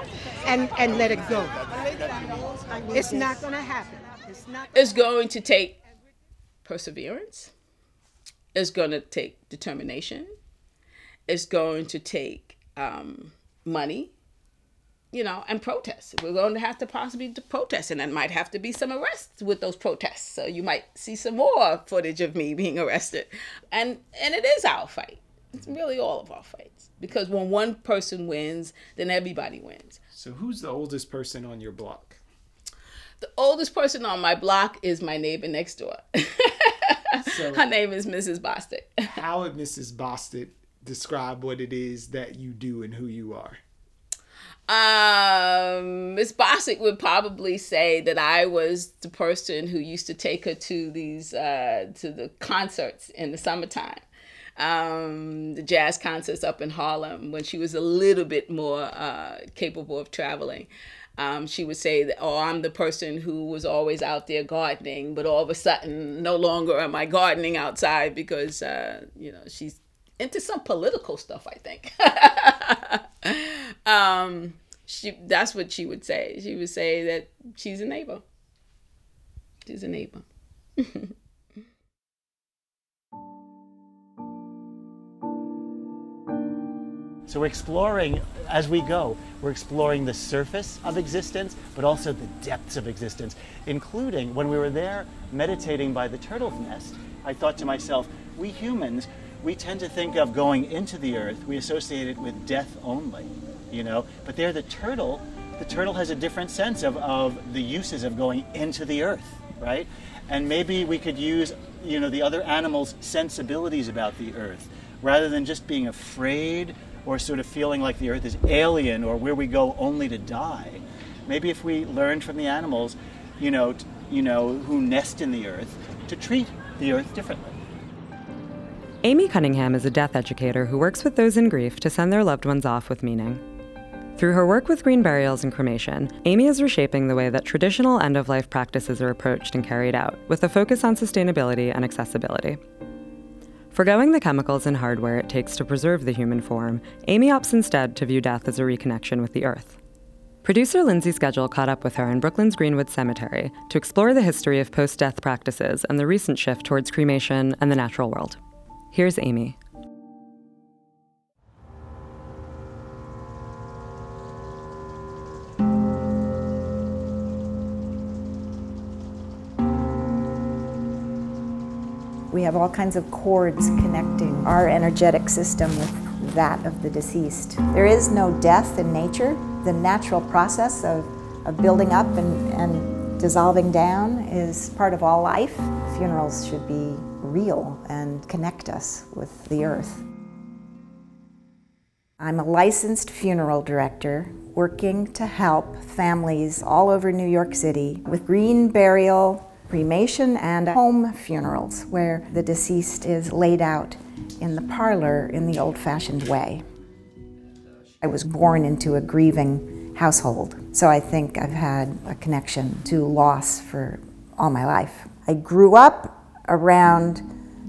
and, and let it go. It's not going to happen. It's not. it's going to take perseverance it's going to take determination it's going to take um, money you know and protests. We're going to have to possibly to protest and there might have to be some arrests with those protests. So you might see some more footage of me being arrested. And and it is our fight. It's really all of our fights. Because when one person wins then everybody wins. So, who's the oldest person on your block? the oldest person on my block is my neighbor next door. Her name is mrs bostic. How would Mrs. Bostic describe what it is that you do and who you are? Um, Miss Bosick would probably say that I was the person who used to take her to these uh, to the concerts in the summertime, um, the jazz concerts up in Harlem when she was a little bit more uh, capable of traveling. Um, she would say that, "Oh, I'm the person who was always out there gardening, but all of a sudden, no longer am I gardening outside because uh, you know she's into some political stuff. I think." um, she that's what she would say. She would say that she's a neighbor. She's a neighbor. So we're exploring as we go. We're exploring the surface of existence, but also the depths of existence, including when we were there meditating by the turtle's nest. I thought to myself, we humans, we tend to think of going into the earth, we associate it with death only, you know. But there, the turtle, the turtle has a different sense of, of the uses of going into the earth, right? And maybe we could use, you know, the other animals' sensibilities about the earth rather than just being afraid or sort of feeling like the earth is alien or where we go only to die. Maybe if we learned from the animals, you know, t- you know, who nest in the earth, to treat the earth differently. Amy Cunningham is a death educator who works with those in grief to send their loved ones off with meaning. Through her work with green burials and cremation, Amy is reshaping the way that traditional end of life practices are approached and carried out, with a focus on sustainability and accessibility. Forgoing the chemicals and hardware it takes to preserve the human form, Amy opts instead to view death as a reconnection with the earth. Producer Lindsay Schedule caught up with her in Brooklyn's Greenwood Cemetery to explore the history of post death practices and the recent shift towards cremation and the natural world. Here's Amy. We have all kinds of cords connecting our energetic system with that of the deceased. There is no death in nature. The natural process of, of building up and, and dissolving down is part of all life. Funerals should be real and connect us with the earth. I'm a licensed funeral director working to help families all over New York City with green burial, cremation, and home funerals where the deceased is laid out in the parlor in the old fashioned way. I was born into a grieving household, so I think I've had a connection to loss for all my life. I grew up around